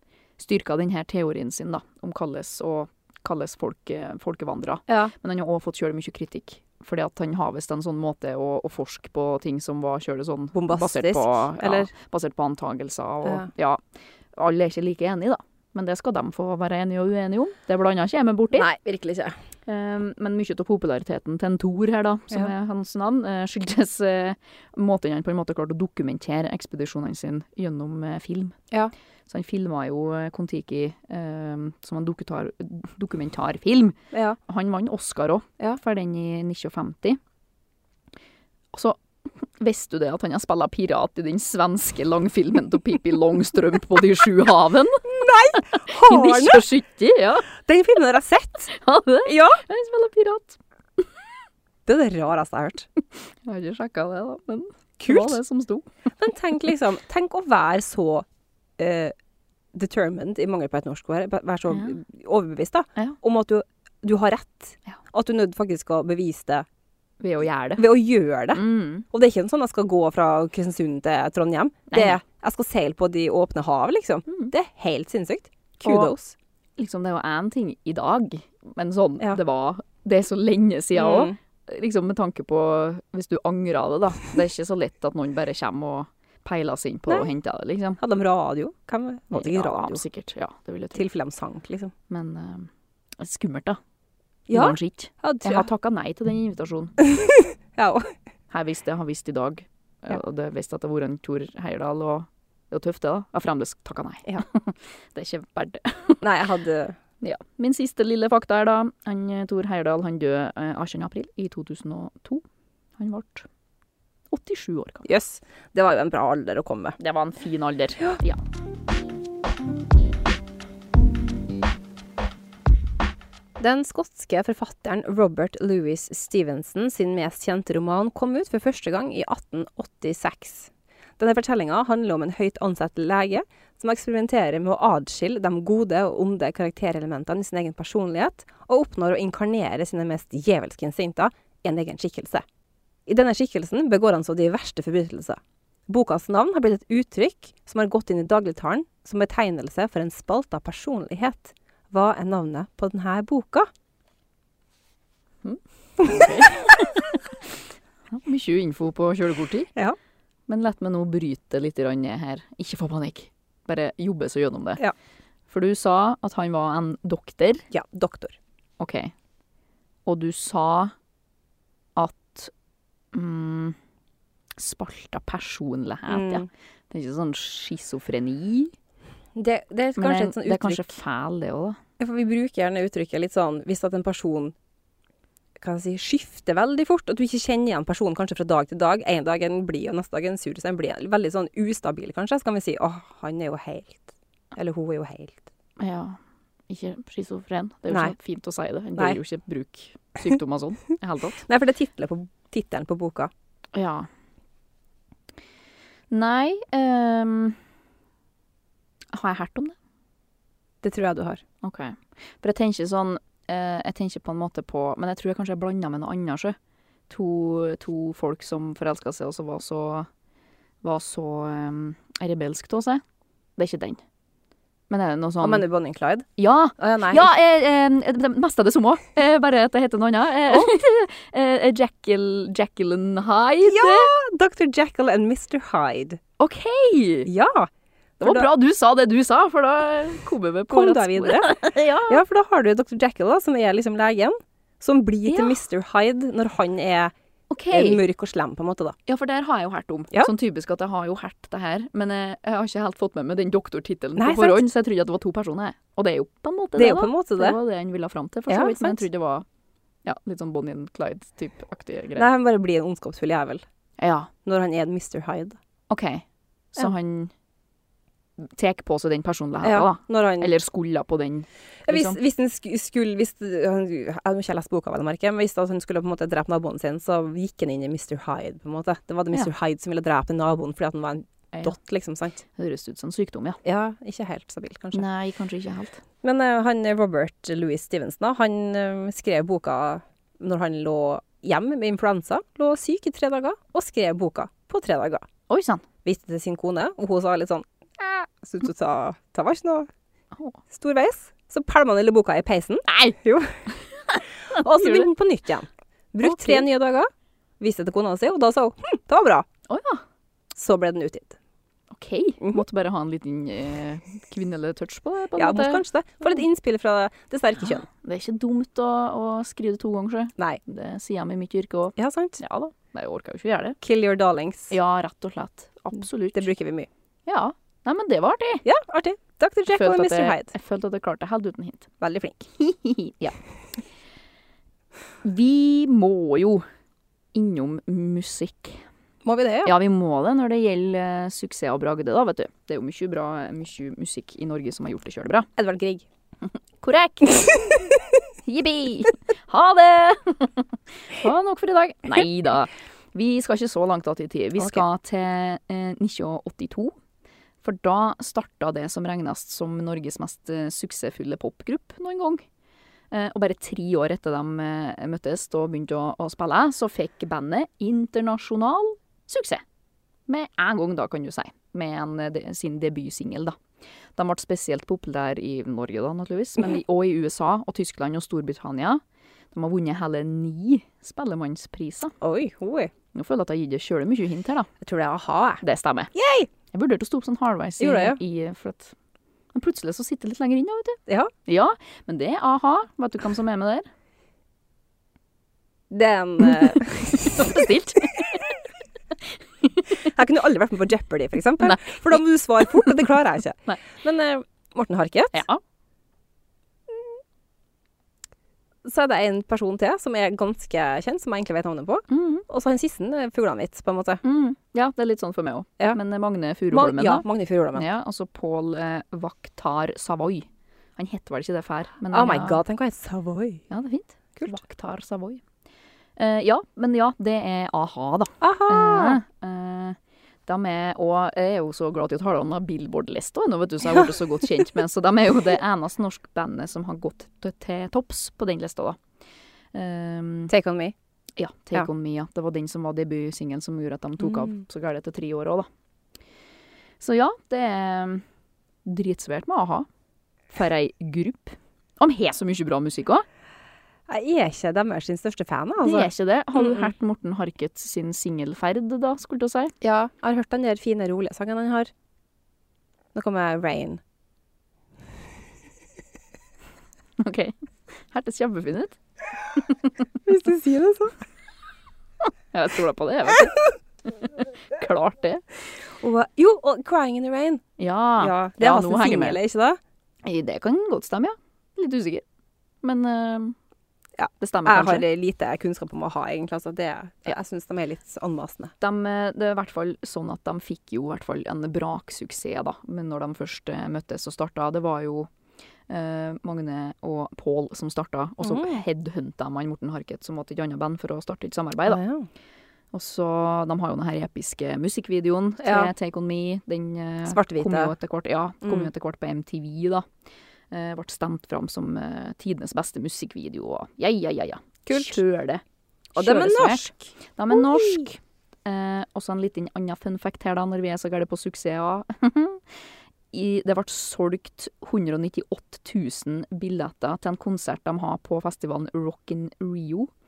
styrka denne teorien sin, da, om hvordan og kalles folke, folkevandrere. Ja. Men han har også fått kjølig mye kritikk. Fordi at han har visst en sånn måte å, å forske på ting som var kjølig sånn Bombastisk, basert på, ja, eller? basert på antagelser og ja. Alle er ikke like enige, da. Men det skal de få være enige og uenige om. Det blander ikke jeg meg borti. Nei, virkelig ikke. Um, men mye av populariteten til en Thor her, da, som Ja. er hans navn, eh, skyldtes eh, måten han på en måte klarte å dokumentere ekspedisjonene sine gjennom eh, film. Ja. Så han filma jo eh, Kon-Tiki eh, som en dokutar, dokumentarfilm. Ja. Han vant Oscar òg, Ja. for den i 1950. Så visste du det at han har spilla pirat i den svenske langfilmen til Pippi Longstrømp på De sju haven? I Har han? 1970? Ja, Den filmen har jeg sett! han det. Ja! Han spiller pirat. Det er det rareste jeg har hørt. Jeg har ikke sjekka det, da, men det var Kult! det som sto. Men tenk liksom, tenk å være så eh, determined, i mangel på et norsk ord, være så overbevist da, Ja. om at du, du har rett. Ja. At du nødt faktisk skal bevise det Ved å gjøre det. ved å gjøre det. Mm. Og det er ikke en sånn jeg skal gå fra Kristiansund til Trondheim. Det, nei. jeg skal seile på de åpne hav, liksom. Mm. Det er helt sinnssykt. Kudos. Liksom, det er jo én ting i dag, men sånn Ja. det var Det er så lenge siden òg. Mm. Liksom med tanke på hvis du angrer det, da. Det er ikke så lett at noen bare kommer og peila oss inn på Nei. og henta det, liksom. Hadde de radio? Hvem var det ikke Ja, radio? sikkert. Ja, det vil jeg tro. Tilfelle de sank, liksom. Men eh, skummelt, da. Ja, Kanskje ikke. ja, det Jeg tror har jeg. takka nei til den invitasjonen. Ja, og- Jeg visste det, jeg har visst i dag. eh, Ja. Og det visste at det har vært en Tor Heyerdahl, og det er jo tøft, det, da. Jeg har fremdeles takka nei. Ja. det er ikke verdt det. Nei, jeg hadde Ja. Min siste lille fakta er, da, han eh, Tor Heyerdahl han døde eh, 18. april i 2002. Han ble 87 år gammel. Jøss. Det var jo en bra alder å komme. Det var en fin alder. Ja. Den skotske forfatteren Robert Louis Stevenson sin mest kjente roman kom ut for første gang i 1886. Denne fortellinga handler om en høyt ansett lege som eksperimenterer med å adskille de gode og onde karakterelementene i sin egen personlighet, og oppnår å inkarnere sine mest djevelske instinkter i en egen skikkelse. I denne skikkelsen begår han så de verste forbrytelser. Bokas navn har blitt et uttrykk som har gått inn i dagligtalen som betegnelse for en spalt av personlighet. Hva er navnet på denne boka? Ja, Mye info på kjølekort tid. Ja. Men la meg nå bryte litt grann ned her. Ikke få panikk. Bare jobbe seg gjennom det. Ja. For du sa at han var en doktor. Ja, doktor. OK. Og du sa at mm, Spalta personlighet, ja. Mm. Det er ikke sånn schizofreni. Det, det er Men det, kanskje er- et sånt det er kanskje uttrykk fæl, det òg, da. Ja, For Vi bruker gjerne uttrykket litt sånn hvis at en person kan jeg si, skifter veldig fort, at du ikke kjenner igjen personen kanskje fra dag til dag. En dag er den blid, og neste dag er den sur. Så en blir veldig sånn ustabil, kanskje. Så kan vi si åh, han er jo helt Eller hun er jo helt Ja. Ikke schizofren. Det er jo Nei. ikke fint å si det. En Nei. bør jo ikke bruke sykdommer sånn i det hele tatt. Nei, for det er titlet på- tittelen på boka. Ja. Nei ehm, Har jeg hørt om det? Det tror jeg du har. OK. For jeg tenker sånn eh, Jeg tenker på en måte på Men jeg tror jeg kanskje jeg blanda med noe annet, sjø. To, to folk som forelska seg, og så var så Var så um, rebelsk av seg. Det er ikke den. Men er det noe Hva sånn mener du Bonnie and Clyde? Ja! Å ja, nei. Ja, eh, eh, det meste av det samme. Eh, bare at det heter noe annet. Eh, eh, Jackal, Jacqueline Hyde. Dr. Jackal and Mr. Hyde. OK! Ja. Det var For da- bra du sa det du sa, for da kom vi på Kom rett da spor. videre. ja. Ja, for da har du Dr. Jekyll, da, som er liksom legen, som blir til Ja. Mr. Hyde når han er OK. eh, mørk og slem, på en måte, da. Ja, for der har jeg jo hørt om. Ja. Sånn typisk at jeg har jo hørt det her, men jeg, jeg har ikke helt fått med meg den doktortittelen Nei, på forhånd, så jeg trodde at det var to personer. jeg. Og det er jo på en måte Det, det, er jo på da. en måte Det det. var det han ville fram til, for Ja, så vidt, men sant. jeg trodde det var ja, litt sånn Bonnie and Clyde-type-aktige Nei, greier. han bare blir en ondskapsfull jævel Ja, når han er en Mr. Hyde. OK. Så Ja. han tar på seg den personligheten, Ja, da. når han, Eller skulle på den. Ja, hvis, liksom. hvis han sk- skulle hvis, han, Jeg har ikke lest boka, vel å merke, men hvis at han skulle på en måte drepe naboen sin, så gikk han inn i Mr. Hyde, på en måte. Det var det Mr. Hyde som ville drepe naboen fordi at han var en Ja. dott, liksom, sant? Det høres ut som sykdom, ja. Ja, ikke helt stabilt, kanskje. Nei, kanskje ikke helt. Men eh, han Robert Louis Stevenson, da, han eh, skrev boka når han lå hjemme med influensa, lå syk i tre dager, og skrev boka på tre dager. Oi sann. Viste til sin kone, og hun sa litt sånn «Eh, Syns du ta, ta var ikke noe Åh. storveis? Så pælma han lille boka i peisen, Nei! og Gjorde så begynte han på nytt igjen. Brukte tre Ok. nye dager, viste til kona si, og da sa hun hm, det var bra. Å ja. Så ble den utgitt. OK. Måtte bare ha en liten eh, kvinnelig touch på det. På en Mhm. Ja, måte. måtte kanskje det. Få litt innspill fra det sterke kjønn. Det er ikke dumt å, å skrive det to ganger, sjø. Nei. Det sier jeg med mitt yrke òg. Ja, sant? Ja da. Nei, jeg orker jo ikke gjøre det. Kill your darlings. Ja, rett og slett. Absolutt. Det bruker vi mye. Ja. Nei, men det var artig. Ja, artig. Dr. Jeg Jekyll og følte at Mr. jeg, Hyde. jeg følte at jeg klarte det helt uten hint. Veldig flink. ja. Vi må jo innom musikk. Må vi det, ja? Ja, vi må det når det gjelder eh, suksess og bragde, da, vet du. Det er jo mye bra, mye musikk i Norge som har gjort det kjølbra. Edvard Grieg. Korrekt. Jippi. Ha det. Ha nok for i dag. Nei da. Vi skal ikke så langt tilbake i tid. Vi Ok. skal til eh, 1982. For da starta det som regnes som Norges mest eh, suksessfulle popgruppe noen gang. Eh, og bare tre år etter de eh, møttes og begynte å, å spille, så fikk bandet internasjonal suksess. Med en gang, da, kan du si. Med en, eh, de, sin debutsingel, da. De Mhm. ble spesielt populære i Norge, da, naturligvis, men i, og i USA og Tyskland og Storbritannia. De har vunnet hele ni spellemannspriser. Oi, oi. Nå føler jeg at jeg har gitt deg sjøl mye hint her, da. Jeg tror det er a-ha. jeg. Det stemmer. Jeg vurderte å stå opp sånn halvveis. i- Gjorde i- for at- Men plutselig så sitter jeg litt lenger inn, da, vet du. Ja. Ja, men det er a-ha. Vet du hvem som er med der? Den eh, Bestilt. Jeg kunne aldri vært med på Jeopardy, for eksempel. Nei. For da må du svare fort, og det klarer jeg ikke. Nei. Men eh, Morten Harket, Ja. så er det en person til som er ganske kjent, som jeg egentlig vet navnet på. Mhm. Og så han siste, eh, Fuglehvit, på en måte. Mhm. ja, det er litt sånn for meg òg. Ja. Men Magne Ma- Furuholmen, ja, da. Magne Furuholmen. Ja, altså Pål eh, Vaktar Savoy. Han heter vel ikke det før? men Oh han my er- god, tenk hva heter Savoy. Ja, det er fint. Kult. Vaktar Savoy. Eh, ja, men ja, det er a-ha, da. Aha! Eh, eh, de er, og jeg er jo så glad til at Harald har Billboard-lista ennå, vet du, så jeg har blitt så godt kjent med. Så de er jo det eneste norske bandet som har gått til, til topps på den lista, da. Ehm, Take on me. ja, Take Ja. On Me, ja. Det var den som var debutsingelen som gjorde at de tok av Mm. så galt etter tre år òg, da. Så ja, det er dritsvært med a-ha. For ei gruppe. De har så mye bra musikk òg. Jeg er ikke deres sin største fan, Det altså. er ikke det. Har du Mm-mm. hørt Morten Harket sin singelferd, da, skulle du si? Ja, jeg har hørt den der fine, rolige sangen han har. Noe med Rain. OK. Hørtes kjempefin ut. Hvis du sier det, sånn. så. Jeg stoler på det, jeg vet ikke. Klart det. Og, jo, og Crying in the Rain. Ja. Ja, det Ja, var nå sin henger jeg singel, med. ikke det? I Det kan godt stemme, ja. Litt usikker. Men eh, Ja. det stemmer Jeg Mm, kanskje. har lite kunnskap om å ha, egentlig. Altså, det, Jeg syns de er litt anmasende. De, eh, det er i hvert fall sånn at de fikk jo i hvert fall en braksuksess da, men når de først eh, møttes og starta. Det var jo eh, Magne og Pål som starta, og så Mm. headhunta man Morten Harket, som var til et annet band, for å starte et samarbeid. da. Og så, De har jo den her episke musikkvideoen til Ja. Take On Me. Den eh, Svart-hvite. kom jo etter hvert, ja, kom Mm. jo etter hvert på MTV. da. Eh, ble stemt fram som eh, tidenes beste musikkvideo. og Ja, ja, ja. ja. Kult. Kjør det. Og de Kjør er det svært. norsk! De er norsk. Eh, også en liten annen fun fact her, da, når vi er så gale på suksesser. I, det ble solgt 198 000 billetter til en konsert de har på festivalen Rock in Rio.